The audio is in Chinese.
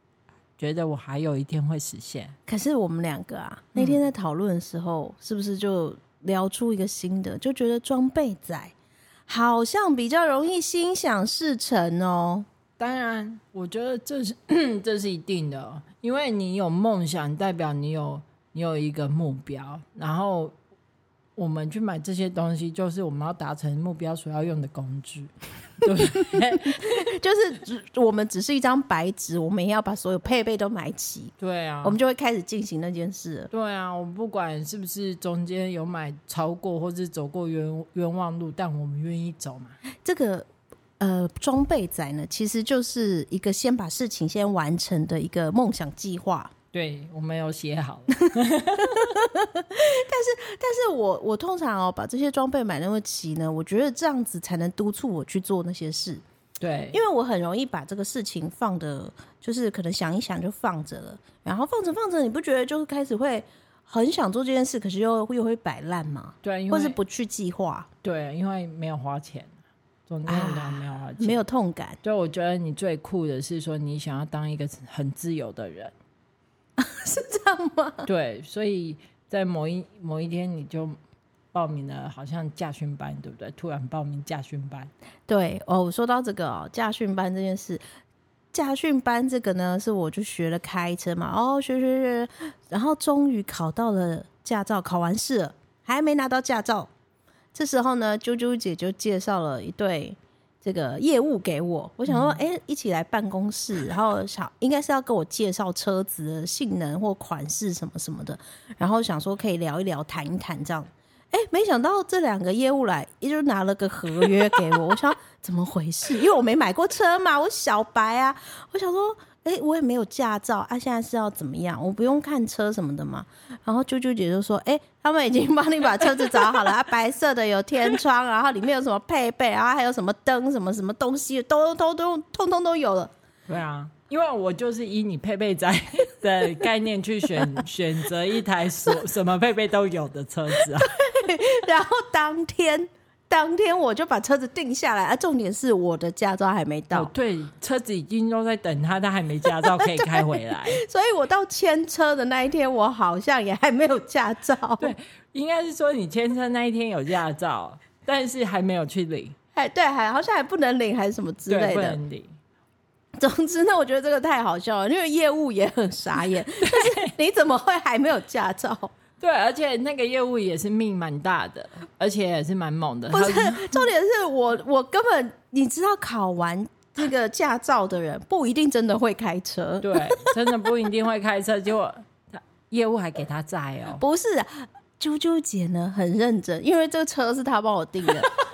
觉得我还有一天会实现。可是我们两个啊，那天在讨论的时候，是不是就聊出一个新的，就觉得装备仔好像比较容易心想事成哦。 当然，我觉得这是 这是一定的，哦因为你有梦想，代表你有你有一个目标，然后我们去买这些东西，就是我们要达成目标所要用的工具。就是只我们只是一张白纸，我们也要把所有配备都买齐，对啊我，们就会开始进行那件事了。对啊，我不管是不是中间有买超过或是走过冤冤枉路，但我们愿意走嘛。这个呃装备仔呢，其实就是一个先把事情先完成的一个梦想计划。对，我们有写 好了。但是我我通常哦把这些装备买那么齐呢，我觉得这样子才能督促我去做那些事，对，因为我很容易把这个事情放的，就是可能想一想就放着了，然后放着放着，你不觉得就开始会很想做这件事，可是又又会摆烂吗？对，因或为是不去计划，对，因为没有花钱，总之我们没有花钱。没有痛感。对，我觉得你最酷的是说你想要当一个很自由的人， 是这样吗？对，所以在某一某一天你就报名了，好像驾训班，对不对？突然报名驾训班，对哦，我说到这个哦，驾训班这件事，驾训班这个呢，是我就学了开车嘛，哦，学学学，然后终于考到了驾照，考完试了，还没拿到驾照。这时候呢，啾啾姐就介绍了一对这个业务给我，我想说，哎、一起来办公室，然后想应该是要跟我介绍车子的性能或款式什么什么的，然后想说可以聊一聊，谈一谈这样。哎、没想到这两个业务来，也就拿了个合约给我。我想怎么回事？因为我没买过车嘛，我小白啊。我想说，哎、我也没有驾照啊，现在是要怎么样？我不用看车什么的嘛。然后啾啾姐就说，哎、他们已经帮你把车子找好了，啊，白色的有天窗，然后里面有什么配备，然后还有什么灯，什么什么东西，都都都通通都有了。对啊，因为我就是以你配备在 的概念去 选选择一台所什么配备都有的车子啊。然后当天，当天我就把车子定下来啊。重点是我的驾照还没到，哦，对，车子已经都在等他，他还没驾照可以开回来。所以我到牵车的那一天，我好像也还没有驾照， 对，应该是说你签车那一天有驾照，但是还没有去领，还哎对，还好像还不能领，还是什么之对，类不的。能领。总之呢，我觉得这个太好笑了，因为业务也很傻 眼，但是你怎么会还没有驾照？对，而且那个业务也是命蛮大的，而且也是蛮猛的。不是他，重点是我我根本你知道考完。这个驾照的人不一定真的会开车，对，真的不一定会开车，结果他业务还给他载 哦。不是啊啾啾姐呢很认真，因为这个车是她帮我订的，